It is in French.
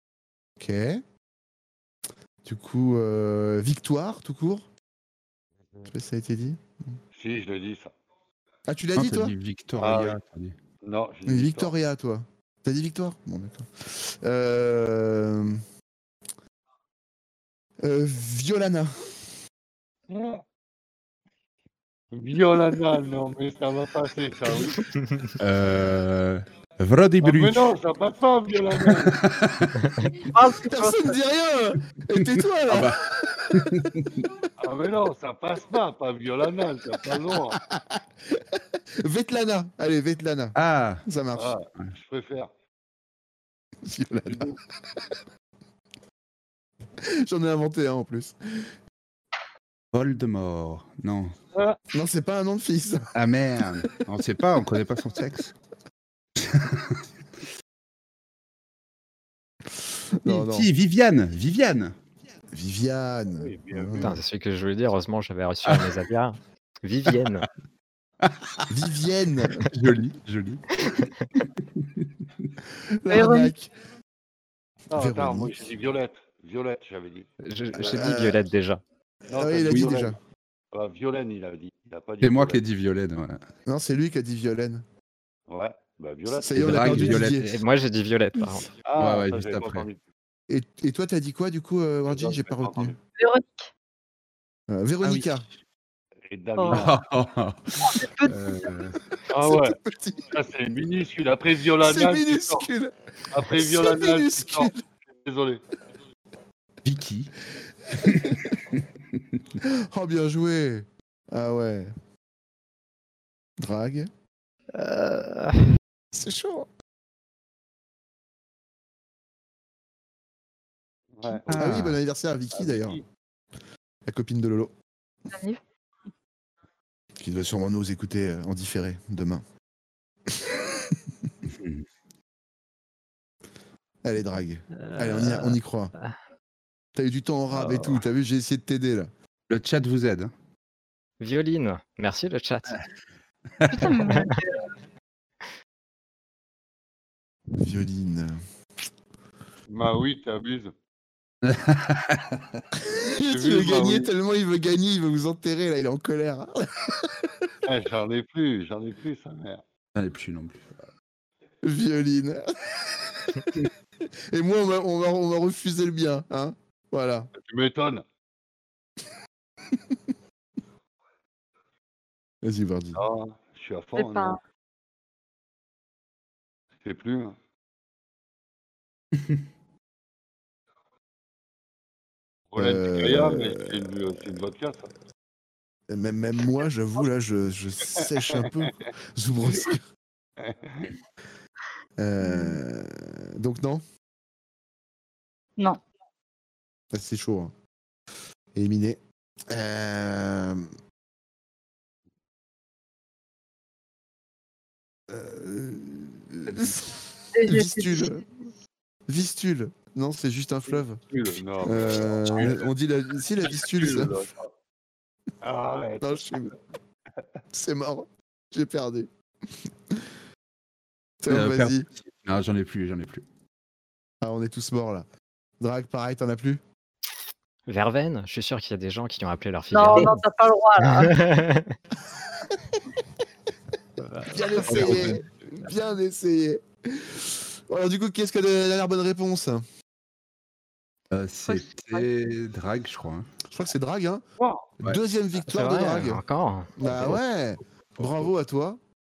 Ok. Du coup, euh, Victoire, tout court? Je sais pas si ça a été dit. si, je l'ai dit ça. Ah, tu l'as Non, dit, toi? dit Victoria. Ah dit. Non, j'ai dit Victoria, toi. T'as dit Victoire? Bon, d'accord. Euh... euh, Violana. Violana, non, mais ça va passer, ça, oui. Euh... Ah, mais non, ça passe pas, Violana. Ah, Personne ne dit rien Et tais-toi, là Ah bah, Ah, mais non, ça passe pas, pas Violana, ça pas loin. Vetlana. Allez, Vetlana. ah, Ça marche. Ah, je préfère. Violana. J'en ai inventé un en plus. Voldemort. Non. Non, c'est pas un nom de fils. Ah merde. On sait pas, on connaît pas son sexe. Non, non. Si, Viviane. Viviane. Viviane. Oui, bien vu. Putain, c'est celui que je voulais dire. Heureusement, j'avais reçu un mes avias. Vivienne. Vivienne. Joli, joli. L'arnaque. Non, attends, Véronique. moi j'ai dit Violette. Violette, j'avais dit. Je- J'ai Euh, dit Violette déjà. Non, Ah oui, il a dit Violaine. déjà. Ah, Violaine, il a dit. Il a pas dit C'est moi qui ai dit Violaine. Voilà. Non, c'est lui qui a dit Violaine. Ouais, bah Violette. Ça y est, on a Drague, perdu Violette. Et moi, j'ai dit Violette, par contre. Ah, Ouais, ouais, ça, juste après. Et, et toi, t'as dit quoi du coup, euh, Non, J'ai pas pas retenu. Véronique. Euh, Véronica. Et David. Oh. Euh, Ah ouais, C'est petit. ça c'est minuscule. Après Violana, C'est minuscule. Après C'est Violana, fort. minuscule. Désolé. Vicky. Oh, bien joué. Ah ouais. Drague. Euh, C'est chaud. Ouais. Ah, oui, bon anniversaire à Vicky d'ailleurs. La copine de Lolo. Qui doit sûrement nous écouter euh, en différé demain. Allez, drague. Allez, on y, on y croit. T'as eu du temps en rab et Oh. tout. T'as vu, j'ai essayé de t'aider là. Le chat vous aide. hein. Violine. Merci le chat. Putain, mais- Violine. Bah oui, t'abuses. tu veux bah gagner oui. tellement il veut gagner, il veut vous enterrer là, il est en colère. Eh, j'en ai plus, j'en ai plus, sa mère. J'en ai plus non plus. Violine. et moi, on m'a- on m'a refusé le bien. Hein voilà. Tu m'étonnes. Vas-y, Vardy. Ah, je suis à fond. pas-. Je sais plus. hein. Roland Euh, mais c'est une, c'est une vodka, ça. Même, même moi, j'avoue, là, je, je sèche un peu. Euh, donc, non? Non. Ah, C'est chaud. hein. Éliminé. Euh... euh, Vistule. Vistule. Non, c'est juste un fleuve. Non, Euh, on dit la... Si, la Vistule, ça. Non, suis- C'est mort. J'ai perdu. Euh, vas-y. Non, j'en ai plus, j'en ai plus. Ah, on est tous morts là. Drag, pareil, t'en as plus? Verveine. Je suis sûr qu'il y a des gens qui ont appelé leur fille. Non, Verveine. non, t'as pas le droit là. Bien essayé. Bien essayé. Alors, du coup, qu'est-ce que la dernière bonne réponse? Euh, c'est C'était Drag, je crois. hein. Je crois que c'est Drag, hein Wow. Ouais. Deuxième C'est victoire de Drag. encore. Bah ouais. Bravo à toi.